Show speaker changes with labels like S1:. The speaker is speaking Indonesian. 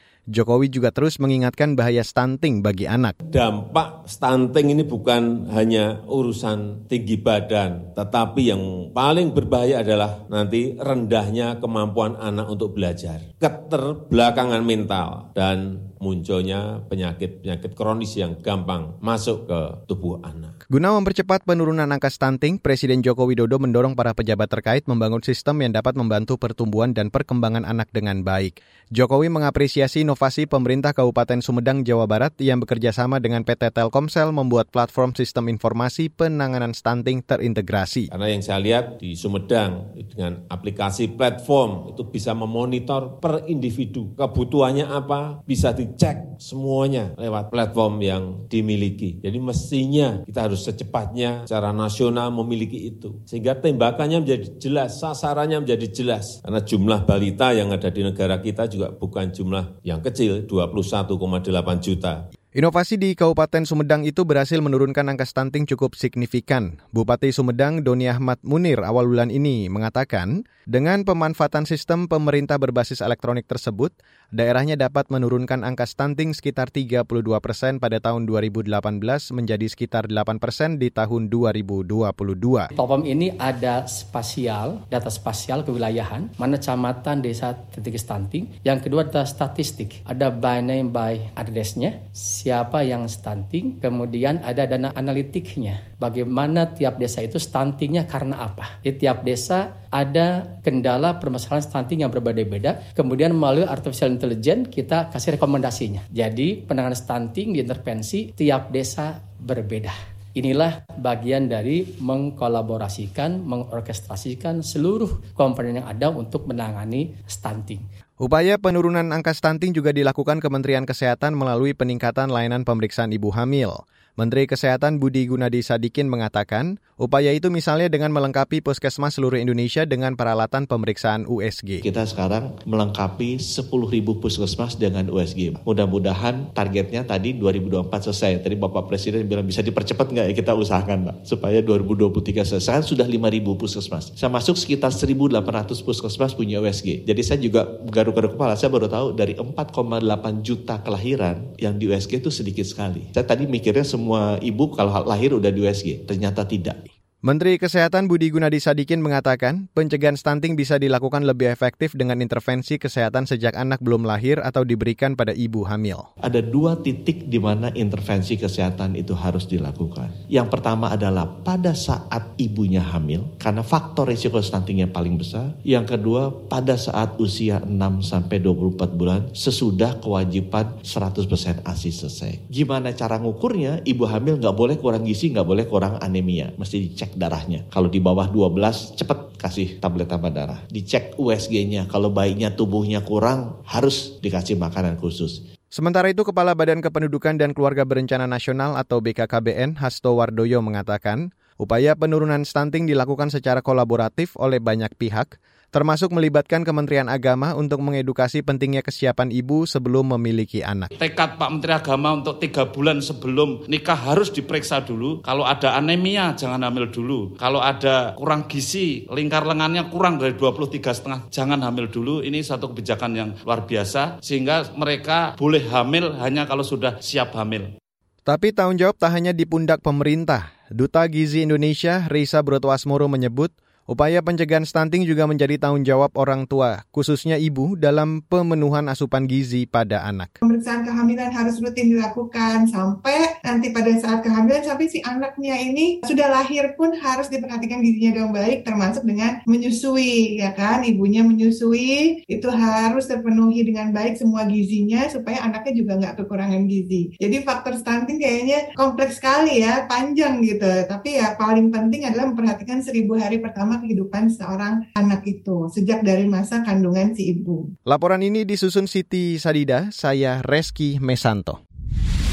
S1: Jokowi juga terus mengingatkan bahaya stunting bagi anak.
S2: Dampak stunting ini bukan hanya urusan tinggi badan, tetapi yang paling berbahaya adalah nanti rendahnya kemampuan anak untuk belajar, keterbelakangan mental, dan munculnya penyakit-penyakit kronis yang gampang masuk ke tubuh anak.
S1: Guna mempercepat penurunan angka stunting, Presiden Joko Widodo mendorong para pejabat terkait membangun sistem yang dapat membantu pertumbuhan dan perkembangan anak dengan baik. Jokowi mengapresiasi inovasi pemerintah Kabupaten Sumedang, Jawa Barat yang bekerja sama dengan PT Telkomsel membuat platform sistem informasi penanganan stunting terintegrasi.
S2: Karena yang saya lihat di Sumedang dengan aplikasi platform itu bisa memonitor per individu kebutuhannya apa, bisa di dicek semuanya lewat platform yang dimiliki. Jadi mestinya kita harus secepatnya secara nasional memiliki itu. Sehingga tembakannya menjadi jelas, sasarannya menjadi jelas. Karena jumlah balita yang ada di negara kita juga bukan jumlah yang kecil, 21,8 juta.
S1: Inovasi di Kabupaten Sumedang itu berhasil menurunkan angka stunting cukup signifikan. Bupati Sumedang Doni Ahmad Munir awal bulan ini mengatakan, dengan pemanfaatan sistem pemerintah berbasis elektronik tersebut, daerahnya dapat menurunkan angka stunting sekitar 32 persen pada tahun 2018 menjadi sekitar 8 persen di tahun 2022.
S3: Topom ini ada spasial, data spasial kewilayahan, mana camatan desa titik stunting. Yang kedua adalah statistik, ada by name by address-nya, siapa yang stunting, kemudian ada dana analitiknya. Bagaimana tiap desa itu stuntingnya karena apa? Di tiap desa ada kendala permasalahan stunting yang berbeda-beda. Kemudian melalui artificial intelligence kita kasih rekomendasinya. Jadi penanganan stunting di intervensi tiap desa berbeda. Inilah bagian dari mengkolaborasikan, mengorkestrasikan seluruh komponen yang ada untuk menangani stunting.
S1: Upaya penurunan angka stunting juga dilakukan Kementerian Kesehatan melalui peningkatan layanan pemeriksaan ibu hamil. Menteri Kesehatan Budi Gunadi Sadikin mengatakan, upaya itu misalnya dengan melengkapi puskesmas seluruh Indonesia dengan peralatan pemeriksaan USG.
S4: Kita sekarang melengkapi 10.000 puskesmas dengan USG. Mudah-mudahan targetnya tadi 2024 selesai. Tadi Bapak Presiden bilang bisa dipercepat nggak ya kita usahakan Pak. Supaya 2023 selesai. Sudah 5.000 puskesmas. Saya masuk sekitar 1.800 puskesmas punya USG. Jadi saya juga garuk-garuk kepala. Saya baru tahu dari 4,8 juta kelahiran yang di USG itu sedikit sekali. Saya tadi mikirnya semua semua ibu kalau lahir udah di USG. Ternyata tidak.
S1: Menteri Kesehatan Budi Gunadi Sadikin mengatakan, pencegahan stunting bisa dilakukan lebih efektif dengan intervensi kesehatan sejak anak belum lahir atau diberikan pada ibu hamil.
S4: Ada dua titik di mana intervensi kesehatan itu harus dilakukan. Yang pertama adalah pada saat ibunya hamil, karena faktor risiko stunting yang paling besar. Yang kedua, pada saat usia 6 sampai 24 bulan sesudah kewajiban 100% ASI selesai. Gimana cara ngukurnya? Ibu hamil nggak boleh kurang gizi, nggak boleh kurang anemia. Mesti dicek cek darahnya. Kalau di bawah 12 cepet kasih tablet tambah darah. Dicek USG-nya. Kalau bayinya tubuhnya kurang harus dikasih makanan khusus.
S1: Sementara itu, Kepala Badan Kependudukan dan Keluarga Berencana Nasional atau BKKBN, Hasto Wardoyo mengatakan, upaya penurunan stunting dilakukan secara kolaboratif oleh banyak pihak, termasuk melibatkan Kementerian Agama untuk mengedukasi pentingnya kesiapan ibu sebelum memiliki anak.
S5: Tekad Pak Menteri Agama untuk tiga bulan sebelum nikah harus diperiksa dulu. Kalau ada anemia jangan hamil dulu. Kalau ada kurang gizi, lingkar lengannya kurang dari 23 setengah, jangan hamil dulu. Ini satu kebijakan yang luar biasa sehingga mereka boleh hamil hanya kalau sudah siap hamil.
S1: Tapi tanggung jawab tak hanya di pundak pemerintah. Duta Gizi Indonesia, Risa Brotwasmoro menyebut, Upaya pencegahan stunting juga menjadi tanggung jawab orang tua, khususnya ibu, dalam pemenuhan asupan gizi pada anak.
S6: Pemeriksaan kehamilan harus rutin dilakukan sampai nanti pada saat kehamilan sampai si anaknya ini sudah lahir pun harus diperhatikan gizinya dengan baik, termasuk dengan menyusui, ya kan? Ibunya menyusui itu harus terpenuhi dengan baik semua gizinya supaya anaknya juga nggak kekurangan gizi. Jadi faktor stunting kayaknya kompleks sekali ya, panjang gitu. Tapi ya paling penting adalah memperhatikan seribu hari pertama kehidupan seorang anak itu sejak dari masa kandungan si ibu.
S1: Laporan ini disusun Siti Sadida, saya Reski Mesanto.